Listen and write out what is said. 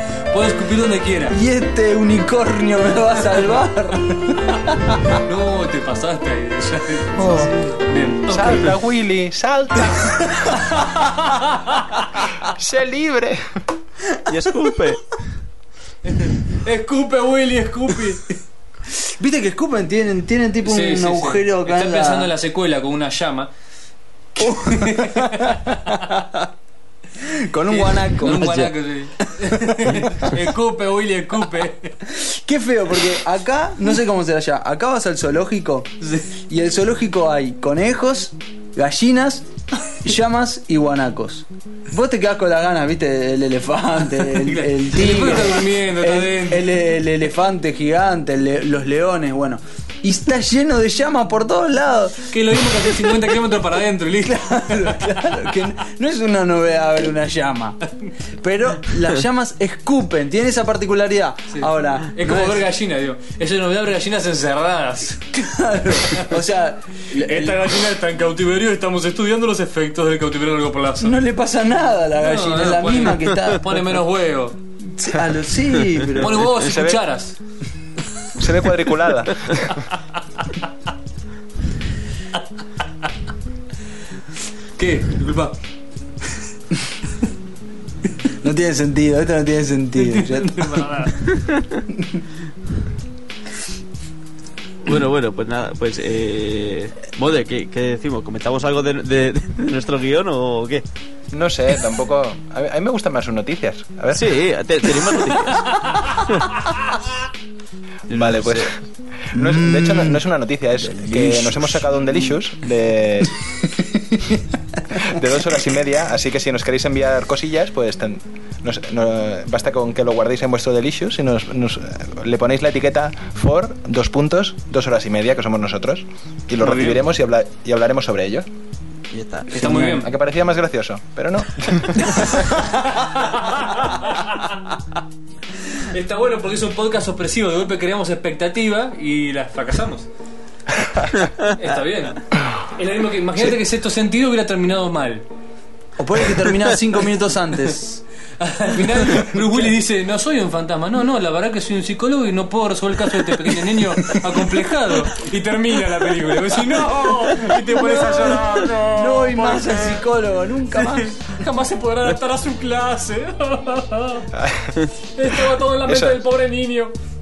Puedo escupir donde quiera. Y este unicornio me va a salvar. No, te pasaste ahí. ya. Bien. Salta, Willy, salta. sé libre. Y escupe. Escupe, Willy, escupe. Viste que escupen, tienen, tienen tipo un agujero acá. Están pensando en la secuela con una llama. Con un guanaco. Con un guanaco, sí. escupe, Willy, escupe. Qué feo, porque acá, no sé cómo será allá, acá vas al zoológico y el zoológico hay conejos, gallinas, llamas y guanacos. Vos te quedás con las ganas, viste, el elefante, el, Claro. el El tigre, elefante está durmiendo, está el- dentro. el- el elefante gigante, el le- los leones, bueno. Y está lleno de llamas por todos lados. Que lo vimos casi 50 kilómetros para adentro, y listo. Claro, claro, que no es una novedad ver una llama. Pero las llamas escupen, tiene esa particularidad. Ahora, Es como no ver gallinas, digo. Es una novedad ver gallinas encerradas. Claro. O sea, Esta gallina está en cautiverio y estamos estudiando los efectos del cautiverio a largo plazo. no pues, le pasa nada a la No, gallina, no, es la pone- misma que está. Pone menos huevo. A lo- sí, pero. Pone huevos y Se ve- cucharas. Se ve cuadriculada. ¿Qué? Disculpa. No tiene sentido, esto no tiene sentido. Ya- Bueno, bueno, pues nada, pues eh. Mode, ¿qué, qué decimos? ¿Comentamos algo de, de- de nuestro guión o qué? No sé, tampoco. A mí, a mí me gustan más sus noticias. A ver. Sí, te- tenemos noticias. Vale, pues. no es- de hecho, no, no es una noticia, es que nos hemos sacado un Delicious de. de dos horas y media. Así que si nos queréis enviar cosillas, pues. ten- nos- no- basta con que lo guardéis en vuestro Delicious y nos, nos- le ponéis la etiqueta for dos puntos, dos horas y media, que somos nosotros. Y lo Muy bien. recibiremos y, habla- y hablaremos sobre ello. Y ya está. Está muy bien. Aunque parecía más gracioso, pero no. Está bueno porque es un podcast opresivo. De golpe creamos expectativa y las fracasamos. Está bien. Es lo mismo que. Imagínate que sexto sentido hubiera terminado mal. O puede que terminaba cinco minutos antes. Al final, Bruce Willis dice: No soy un fantasma. No, no, la verdad que soy un psicólogo y no puedo resolver el caso de este pequeño niño acomplejado. Y termina la película. Y vos decís, ¡No! Y te pones a llorar. No voy más al psicólogo, nunca más. Jamás se podrá adaptar a su clase. Estaba todo en la mente Eso. del pobre niño.